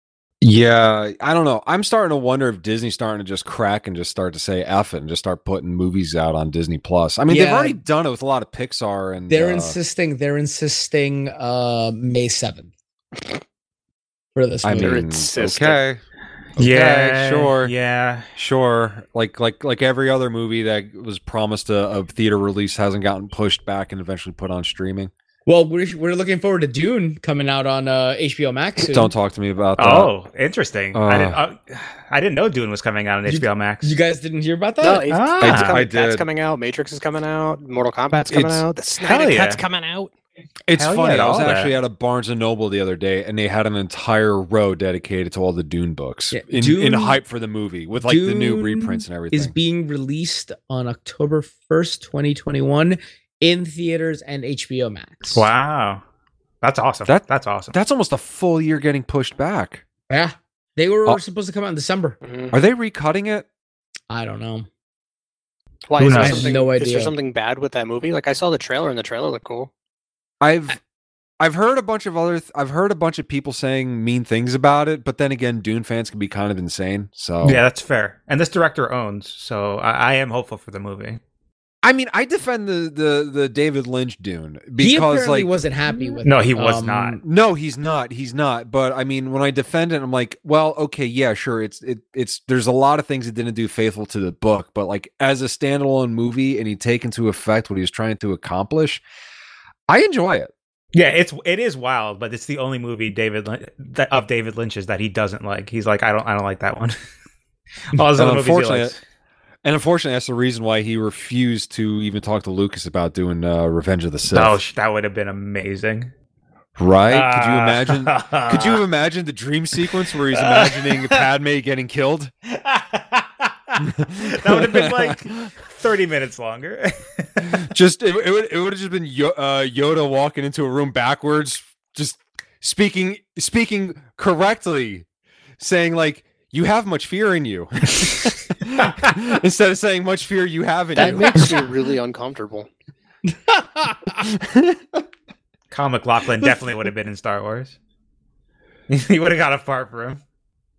yeah, I don't know. I'm starting to wonder if Disney's starting to just crack and just start to say "f" it and just start putting movies out on Disney Plus. I mean, they've Yeah. already done it with a lot of Pixar and They're uh, insisting. They're insisting. Uh, May seventh for this I movie. They're mean, insistent. okay, yeah, sure. Yeah. sure. Like like like every other movie that was promised a, a theater release hasn't gotten pushed back and eventually put on streaming. well, we're we're looking forward to Dune coming out on uh HBO Max. Soon. Don't talk to me about that. Oh, interesting. I Uh, didn't. Uh, I didn't know Dune was coming out on You- HBO Max. You guys didn't hear about that? No, it's, Ah. that's, I coming, that's did. coming out. Matrix is coming out. Mortal Kombat's coming It's- out. The Hell Snyder yeah. Cut's coming out. It's Hell yeah, funny. I was all that. actually at a Barnes and Noble the other day, and they had an entire row dedicated to all the Dune books Yeah, in, in Dune- hype for the movie with like the new Dune reprints and everything. is being released on October first, twenty twenty one, in theaters and HBO Max. wow, that's awesome. That- that's awesome. That's almost a full year getting pushed back. Yeah. They were Oh. supposed to come out in December. Mhm. Are they recutting it? I don't know. Why Who is there knows? I have something- no Is there idea. something bad with that movie? Like I saw the trailer, and the trailer looked cool. I've I've heard a bunch of other th- I've heard a bunch of people saying mean things about it, but then again, Dune fans can be kind of insane. Oh. So Yeah, that's fair. And this director owns, so I, I am hopeful for the movie. I mean, I defend the the the David Lynch Dune he because apparently like wasn't happy with No, it. Um, he was not. No, he's not. He's not. But I mean, when I defend it, I'm like, well, okay, yeah, sure. It's it, it's there's a lot of things that didn't do faithful to the book, but like as a standalone movie, and he take into effect what he was trying to accomplish. I enjoy it. Yeah, it's it is wild, but it's the only movie David Lin- that, of David Lynch's that he doesn't like. He's like, I don't, I don't like that one. All his And other movies he unfortunately, likes. And unfortunately, that's the reason why he refused to even talk to Lucas about doing uh, Revenge of the Sith. Oh, sh- that would have been amazing. right? Could you Ah. imagine? Could you imagine the dream sequence where he's imagining Padme getting killed? that would have been like thirty minutes longer. just it, it would it would have just been Yo- uh, Yoda walking into a room backwards, just speaking speaking correctly, saying like you have much fear in you, instead of saying much fear you have in That you. makes me really uncomfortable. Kyle McLaughlin definitely would have been in Star Wars. he would have got a part for him.